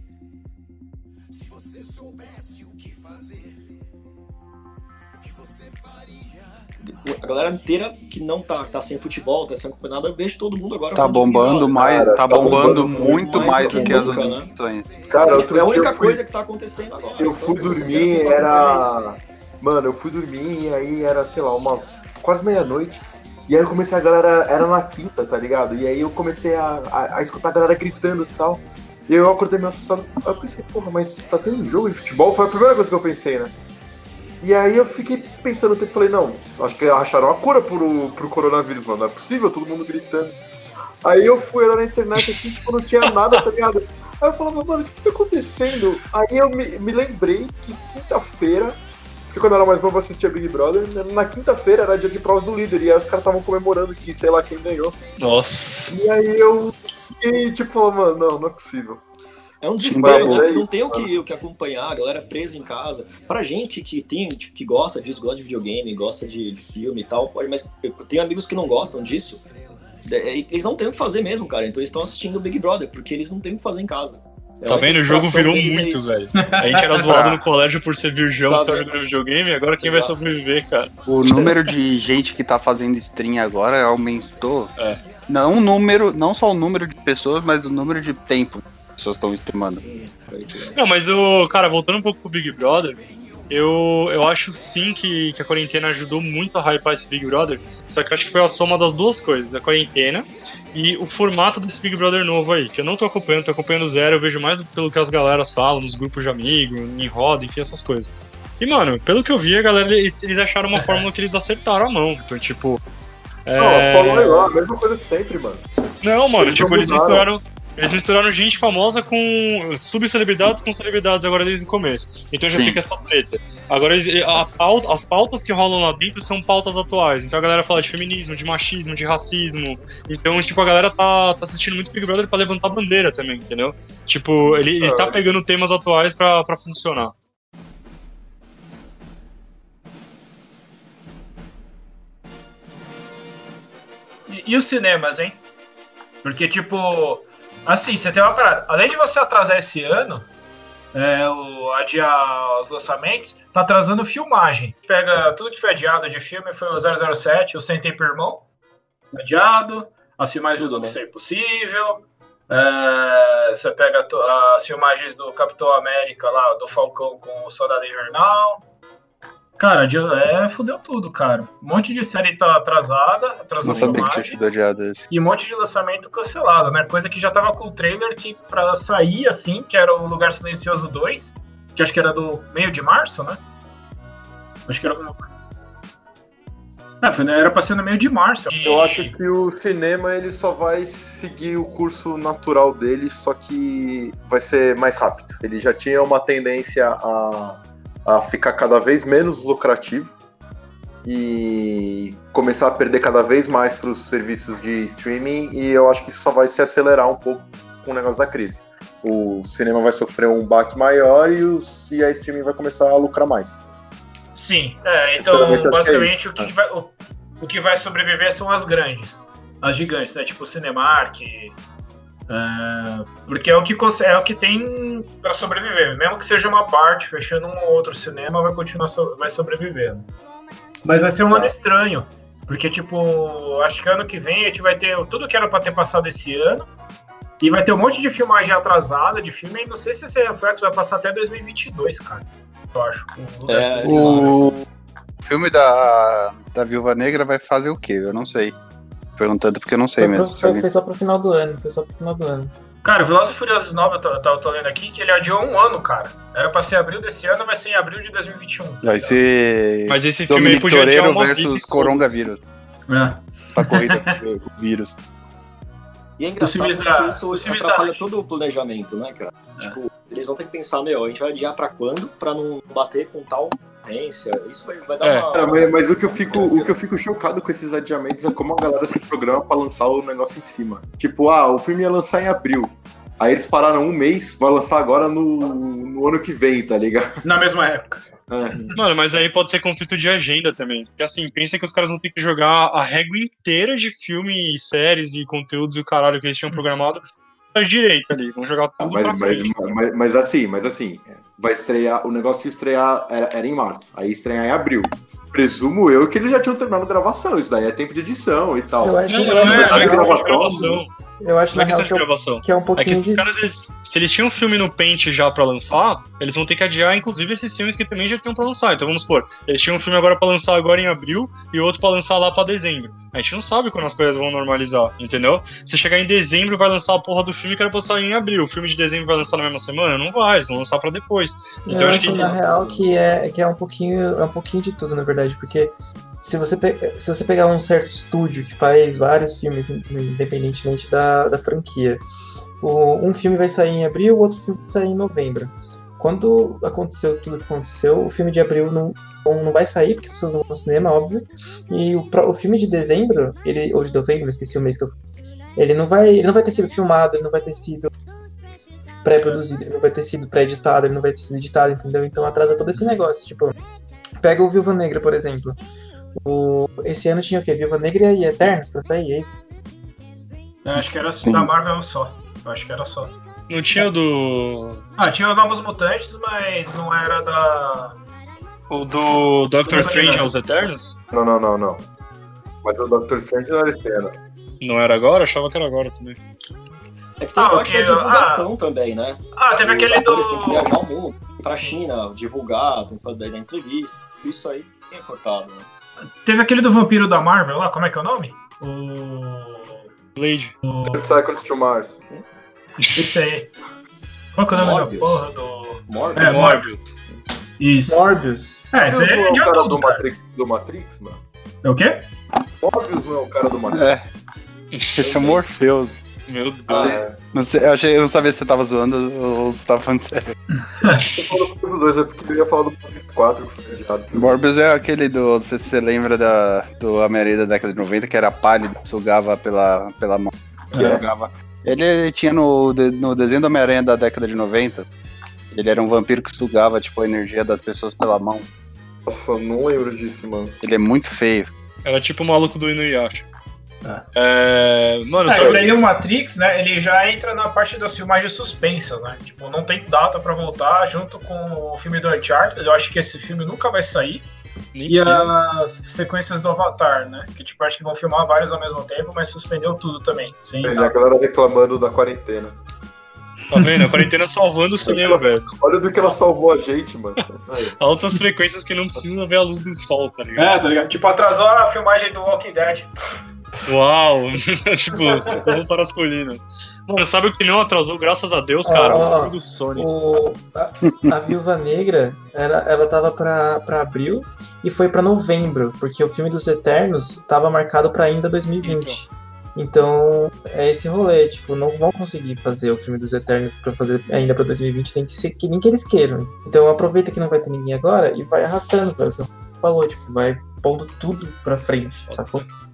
A galera inteira que não tá, tá sem futebol, tá sem acompanhado, eu vejo todo mundo agora Tá bombando mais, Cara, tá, tá bombando, bombando muito mais do que as nunca, outras né? Cara, outro É a única eu fui, coisa que tá acontecendo agora. eu fui dormir, era. Mano, eu fui dormir e aí era, sei lá, umas quase meia-noite. E aí eu comecei a galera, era na quinta, tá ligado? E aí eu comecei a, a, a escutar a galera gritando e tal. E eu acordei meio assustado. Eu pensei, porra, mas tá tendo um jogo de futebol? Foi a primeira coisa que eu pensei, né? E aí eu fiquei pensando, eu falei, não, acho que acharam a cura pro, pro coronavírus, mano. Não é possível, todo mundo gritando. Aí eu fui lá na internet, assim, tipo, não tinha nada, tá ligado? Aí eu falava, mano, o que que tá acontecendo? Aí eu me, me lembrei que quinta-feira, porque quando eu era mais novo assistia Big Brother, na quinta-feira era dia de prova do líder, e aí os caras estavam comemorando que sei lá quem ganhou. Nossa. E aí eu fiquei, tipo, falando, mano, não, não é possível. É um desespero, Babu, né? é Não tem o que, o que acompanhar, a galera presa em casa. Pra gente que tem, tipo, que gosta disso, gosta de videogame, gosta de, de filme e tal, pode, mas eu tenho amigos que não gostam disso. é, Eles não têm o que fazer mesmo, cara. Então eles estão assistindo o Big Brother, porque eles não têm o que fazer em casa. É Tá vendo? O jogo virou é muito, velho. A gente era zoado no colégio por ser virgão Tá que jogando videogame, agora quem vai Exato. sobreviver, cara? O número de gente que tá fazendo stream agora aumentou. É. Não o número, não só o número de pessoas, mas o número de tempo que as pessoas estão streamando. Não, mas o. Cara, voltando um pouco pro Big Brother, eu, eu acho sim que, que a quarentena ajudou muito a hypar esse Big Brother. Só que eu acho que foi a soma das duas coisas, a quarentena e o formato desse Big Brother novo aí, que eu não tô acompanhando, tô acompanhando zero, eu vejo mais pelo que as galeras falam, nos grupos de amigos, em roda, enfim, essas coisas. E, mano, pelo que eu vi, a galera, eles, eles acharam uma fórmula que eles acertaram a mão. Então, tipo. É... Não, a Fórmula é a mesma coisa que sempre, mano. Não, mano, Eles tipo, eles misturaram. Eles misturaram gente famosa com subcelebridades com celebridades agora desde o começo. Então já Sim. fica essa treta. Agora a pauta- as pautas que rolam lá dentro são pautas atuais. Então a galera fala de feminismo, de machismo, de racismo. Então, tipo, a galera tá, tá assistindo muito Big Brother pra levantar bandeira também, entendeu? Tipo, ele, ele tá pegando temas atuais pra, pra funcionar. E, e os cinemas, hein? Porque, tipo, assim, você tem uma parada. Além de você atrasar esse ano, é, o, adiar os lançamentos, tá atrasando filmagem. Pega tudo que foi adiado de filme, foi o 007, o Sem Tempo Irmão, adiado, as filmagens Tudo, do né? Missão Impossível, é, você pega as filmagens do Capitão América lá, do Falcão com o Soldado Invernal. Cara, é, fudeu tudo, cara. Um monte de série tá atrasada, atrasou Não sabia que tinha sido adiado esse. E um monte de lançamento cancelado, né? Coisa que já tava com o trailer que pra sair, assim, que era o Lugar Silencioso 2, que acho que era do meio de março, né? Acho que era alguma coisa. É, foi, era pra ser no meio de março. Eu acho que o cinema ele só vai seguir o curso natural dele, só que vai ser mais rápido. Ele já tinha uma tendência a, a ficar cada vez menos lucrativo e começar a perder cada vez mais para os serviços de streaming, e eu acho que isso só vai se acelerar um pouco com o negócio da crise. O cinema vai sofrer um baque maior e, os, e a streaming vai começar a lucrar mais. Sim, é, então é basicamente isso, o, que, né? que vai, o, o que vai sobreviver são as grandes, as gigantes, né? Tipo o Cinemark. É, porque é o que é o que tem pra sobreviver. Mesmo que seja uma parte, fechando um ou outro cinema, vai continuar so- vai sobrevivendo. Mas vai ser um ano estranho. Porque, tipo, acho que ano que vem a gente vai ter tudo que era pra ter passado esse ano. E vai ter um monte de filmagem atrasada de filme. E não sei se esse reflexo vai passar até 2022, cara. Eu acho. O- É, O filme da, da Viúva Negra vai fazer o quê? Eu não sei. Perguntando porque eu não sei Foi, pro- mesmo. se foi, foi só pro final do ano, foi só pro final do ano. Cara, o Velozes e Furiosos 9, eu tô, tô- tô lendo aqui, que ele adiou um ano, cara. Era pra ser abril desse ano, vai ser em abril de 2021. Vai ser Mas esse filme aí Dominic podia adiar Toreiro versus e coronavírus. É. Tá corrida com o vírus. E é engraçado porque da- isso atrapalha da- todo o planejamento, né, cara? Tipo, eles vão ter que pensar, meu, a gente vai adiar pra quando pra não bater com tal concorrência. Isso vai, vai dar É. uma... Cara, mas, mas o, que eu fico, o que eu fico chocado com esses adiamentos é como a galera se programa pra lançar o negócio em cima. Tipo, ah, o filme ia lançar em abril. Aí eles pararam um mês, vai lançar agora no, no ano que vem, tá ligado? Na mesma época. É. Mano, mas aí pode ser conflito de agenda também. Porque assim, pensa que os caras vão ter que jogar a régua inteira de filme, séries e conteúdos e o caralho que eles tinham programado pra direita ali. Vão jogar Ah, tudo mas, pra mas, frente. mas, mas assim, mas assim, vai estrear. O negócio ia estrear era, era em março, aí estrear em abril. Presumo eu que eles já tinham terminado a gravação, isso daí é tempo de edição e tal. Eu acho, Não, eu não acho, é, é de gravação, gravação. Eu acho Não na é real questão que de é, um- gravação. que é um É que pouquinho esses de. caras, eles- se eles tinham um filme no Paint já pra lançar, eles vão ter que adiar, inclusive, esses filmes que também já tinham pra lançar. Então vamos supor, eles tinham um filme agora pra lançar agora em abril e outro pra lançar lá pra dezembro. A gente não sabe quando as coisas vão normalizar, entendeu? Se chegar em dezembro vai lançar a porra do filme que era pra lançar em abril. O filme de dezembro vai lançar na mesma semana? Não vai, eles vão lançar pra depois. Então eu acho acho que. na real que é, que é um pouquinho é um pouquinho de tudo, na verdade, porque se você, se você pegar um certo estúdio que faz vários filmes, independentemente da, da franquia, o- um filme vai sair em abril, o outro filme vai sair em novembro. Quando aconteceu tudo que aconteceu, o filme de abril não, não vai sair, porque as pessoas não vão ao cinema, óbvio. E o, o filme de dezembro, ele, ou de novembro, esqueci o mês que eu. Ele não vai, ele não vai ter sido filmado, ele não vai ter sido pré-produzido, ele não vai ter sido pré-editado, ele não vai ter sido editado, entendeu? Então atrasa todo esse negócio. Tipo, pega o Viúva Negra, por exemplo. O, esse ano tinha o quê? Viúva Negra e Eternos pra sair, é isso? Eu acho que era Sim. da Marvel só. Eu acho que era só. Não tinha o do. Ah, tinha os Novos Mutantes, mas não era da. O do Doctor Strange aos Eternos? Não, não, não, não. Mas o Dr. Strange não era esse ano. Não era agora? Achava que era agora também. É que tem Ah, parte da divulgação também, né? Ah, teve Os aquele atores têm que do. viajar o mundo, pra China, divulgar, tem que fazer da entrevista. Isso aí é cortado, né? Teve aquele do vampiro da Marvel lá, como é que é o nome? O. Blade. Thirty Seconds to Mars. Esse aí. Qual que é o nome Morbius. da porra do. Morbius. É, Morbius. Isso. Morbius. É, esse aí é é o cara adulto, do cara. Matrix, do Matrix, mano? É o quê? Morbius não é o cara do Matrix. É. Esse é o Morpheus. Meu Deus. Ah, é. Não sei, eu, achei, eu não sabia se você tava zoando ou se tava falando sério. Eu falo dos dois, é porque eu ia falar do Matrix 4, que foi. Morbius é aquele do. Não sei se você lembra da, do Homem-Aranha da década de 90, que era pálido, sugava pela, pela mão. Que é? Sugava. Ele tinha no, no desenho do Homem-Aranha da década de 90. Ele era um vampiro que sugava, tipo, a energia das pessoas pela mão. Nossa, não lembro disso, mano. Ele é muito feio. Era tipo o maluco do Inuyasha. Ah. É, Mano, É, sabe- esse aí, o Matrix, né, ele já entra na parte das filmagens suspensas, né? Tipo, não tem data pra voltar, junto com o filme do Uncharted, eu acho que esse filme nunca vai sair. nem E precisa. as sequências do Avatar, né? Que tipo, acho que vão filmar vários ao mesmo tempo, mas suspendeu tudo também. Sim, Ele, a galera reclamando da quarentena. Tá vendo? A quarentena salvando o cinema, velho. Olha do que ela salvou a gente, mano. Altas frequências que não precisam ver a luz do sol, tá ligado? É, tá ligado? Tipo, atrasou a filmagem do Walking Dead. Uau! tipo, como para as colinas. Mano, sabe o que não atrasou, graças a Deus, cara? O filme do Sonic. O, a, a Viúva Negra, ela, ela tava pra, pra abril e foi pra novembro, porque o filme dos Eternos tava marcado pra ainda 2020. Então, é esse rolê, tipo, não vão conseguir fazer o filme dos Eternos pra fazer ainda pra 2020, tem que ser que nem que eles queiram. Então aproveita que não vai ter ninguém agora e vai arrastando, velho. Como falou, tipo, vai pondo tudo pra frente, sacou?